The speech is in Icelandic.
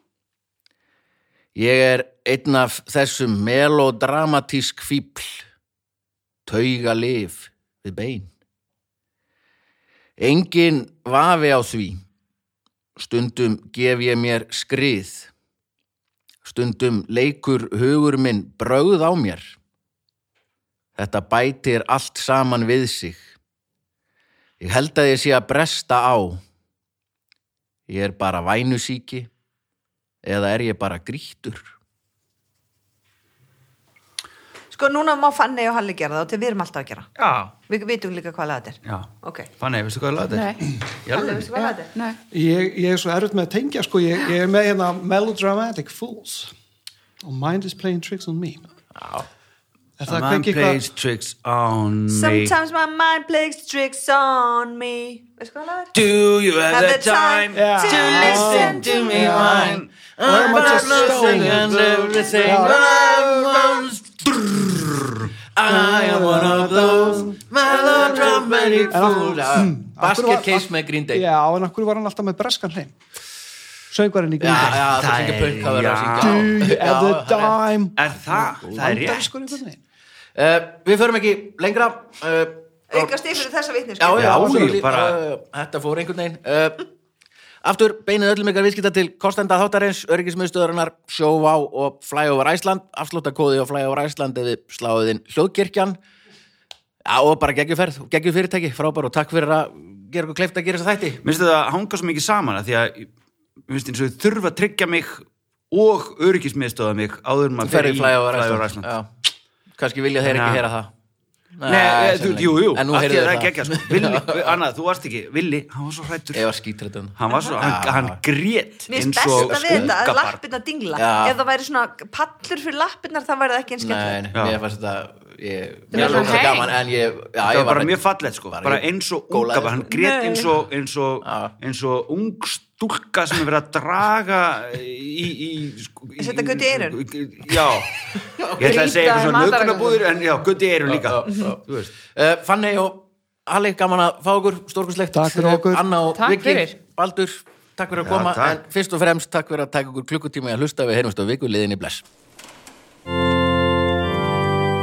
Ég er einn af þessum melodramatísk fíbl tauga lif við bein Engin vafi á því Stundum gef ég mér skrið. Stundum leikur hugur minn brögð á mér. Þetta bætir allt saman við sig. Ég held að ég sé að bresta á. Ég er bara vænusíki eða er ég bara grýttur? Sko, núna má Fanny og Halli gera það og til við erum alltaf að gera. Já. Við vitum líka hvað laga þetta er. Já. Ok. Fannig, veistu hvað lag þetta Nei. er? Í alvöru? veistu hvað laga þetta er? Nei. Ég, ég er svo erfitt með að tengja sko, ég, ég er með hérna Melodramatic Fools og Mind is playing tricks on me Er það Man kveikir eitthvað plays tricks on me. Sometimes my mind plays tricks on me. Veistu hvað laga þetta er? Do you have Have the time Yeah. to listen to me Yeah. whine? Why am I But just I'm losing stoned? and everything Yeah. but I'm lost. Brrr. I am one of those melodramatic fools Basket case með Green Day. Já, en af hverju var hann alltaf með breskan hreim? Söngvarinn í Já, Green Day já, það Það er ekki er- punk cover að já. syngja. Do you have the Já, það er- dime Er það? Það er rétt Bandarískur einhvern veginn Eh, Við förum ekki lengra. eh, Aukast yfir þessa vitni, já, já, sko. Já, já ég bara- Eh, þetta fór einhvern veginn uh, aftur beinið öllum ykkar viðskipta til kostenda þáttarins, öryggismiðstöðarinnar sjóvá og flyover Æsland afslóttakóði og flyover Æsland eða sláðin hljóðkirkjan já, og bara geggjuferð, og geggjufyrirtæki frábær og takk fyrir að gera okkur kleift að gera þess að þætti Minnstu það hanga svo mikið saman að því að mér finnst eins og þau þurfa að tryggja mig og öryggismiðstöða mig áður en maður fer ferði flyover Flyover Æsland já, kannski vilja þeir Þannig ekki að- heyra það Nei, eh, þú, sennilega. jú, jú, en nú af því heyrðu að það þeir er ekki það ekki sko. Villi, annað, þú varst ekki, Villi, hann var svo hrættur ég var skítrættan Hann var svo, hann, Já. hann grét Mér eins finnst og besta við þetta að skúkabarn. lappirna dingla. Já. Ef það væri svona pallur fyrir lappirnar, það væri það ekki eins Nei, skemmt. nei, Já. mér fannst þetta ég, var Mér fannst bara þetta hang. gaman en ég, já, Það ég var bara hrædd. mjög fallegt sko, bara ég eins og gólaði, unga, hann grét eins og, eins og, Já. eins og ung stúlka sem er verið að draga í, í, sko, í Setja gutt í eyrun? Já, ég ætla að Grýta segja eitthvað svona matarögum. nökunabúður en já, gutt í eirun líka. já. Þú veist. Uh, Fanny og Halli, gaman að fá okkur stórkurslegt Takk fyrir okkur. Anna og Takk Viki, fyrir. Baldur, takk fyrir að Já, koma takk. en fyrst og fremst takk fyrir að taka okkur klukkutíma í að hlusta við heyrumst á viku liðinni bless